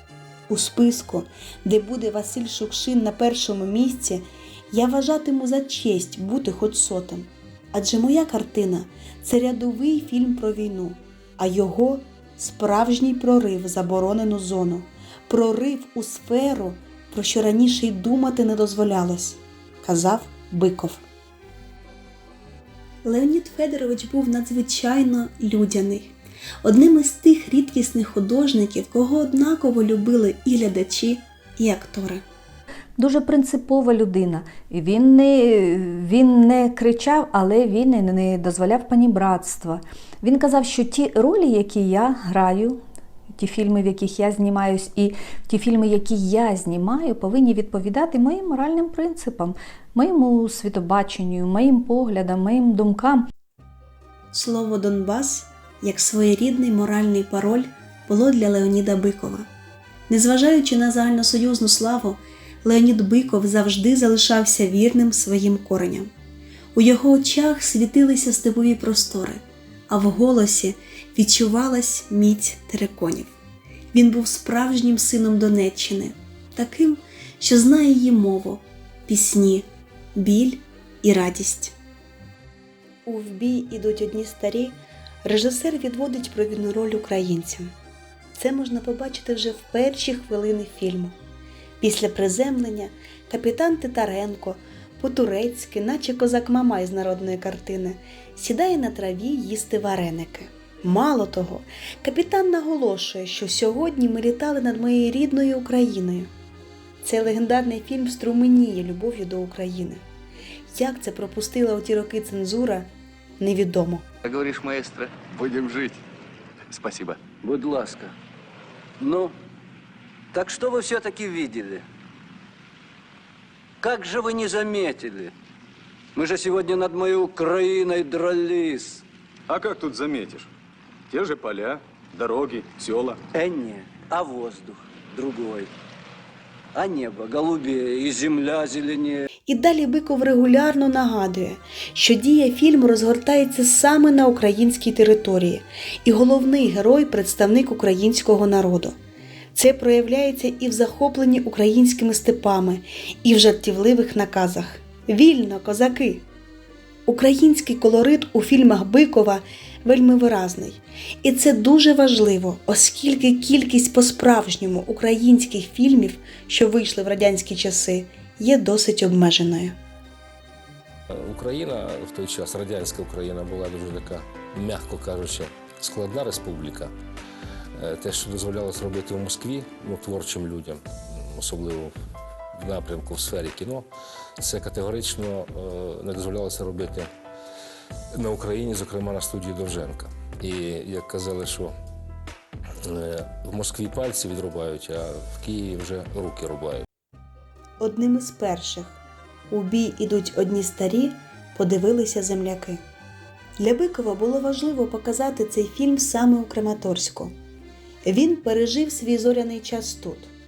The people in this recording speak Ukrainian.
У списку, де буде Василь Шукшин на першому місці, я вважатиму за честь бути хоч сотим. Адже моя картина це рядовий фільм про війну, а його справжній прорив в заборонену зону, прорив у сферу, про що раніше й думати не дозволялось, казав Биков. Леонід Федорович був надзвичайно людяний, одним із тих рідкісних художників, кого однаково любили і глядачі, і актори. Дуже принципова людина. Він не, він не кричав, але він і не дозволяв панібратства. Він казав, що ті ролі, які я граю, ті фільми, в яких я знімаюсь, і ті фільми, які я знімаю, повинні відповідати моїм моральним принципам, моєму світобаченню, моїм поглядам, моїм думкам. Слово Донбас, як своєрідний моральний пароль, було для Леоніда Бикова. Незважаючи на загальносоюзну славу, Леонід Биков завжди залишався вірним своїм кореням. У його очах світилися степові простори, а в голосі відчувалась міць тереконів. Він був справжнім сином Донеччини, таким, що знає її мову, пісні, біль і радість. У вбій ідуть одні старі, режисер відводить провідну роль українцям. Це можна побачити вже в перші хвилини фільму. Після приземлення капітан Титаренко по-турецьки, наче козак Мамай з народної картини, сідає на траві їсти вареники. Мало того, капітан наголошує, що сьогодні ми літали над моєю рідною Україною. Цей легендарний фільм струменіє любов'ю до України. Як це пропустила у ті роки цензура, невідомо. Как говоришь, маэстро? Будем жить. Спасибо. Будь ласка. Ну, так что вы все-таки видели? Как же вы не заметили? Мы же сегодня над моей Украиной дрались. А как тут заметишь? Те же поля, дороги, села. Э, не. А воздух другой. А небо голубее, и земля зеленіє. І далі Биков регулярно нагадує, що дія фільму розгортається саме на українській території, і головний герой представник українського народу. Це проявляється і в захопленні українськими степами, і в жартівливих наказах. Вільно, козаки! Український колорит у фільмах Бикова вельми виразний. І це дуже важливо, оскільки кількість по-справжньому українських фільмів, що вийшли в радянські часи, є досить обмеженою. Україна в той час, радянська Україна, була дуже така, м'яко кажучи, складна республіка. Е, Те, що дозволялось робити в Москві ну, творчим людям, особливо в напрямку в сфері кіно, це категорично е, не дозволялося робити на Україні, зокрема на студії Довженка. І як казали, що е, в Москві пальці відрубають, а в Києві вже руки рубають. Одним із перших у бій ідуть одні старі, подивилися земляки. Для Бикова було важливо показати цей фільм саме у Краматорську. Він пережив свій зоряний час тут,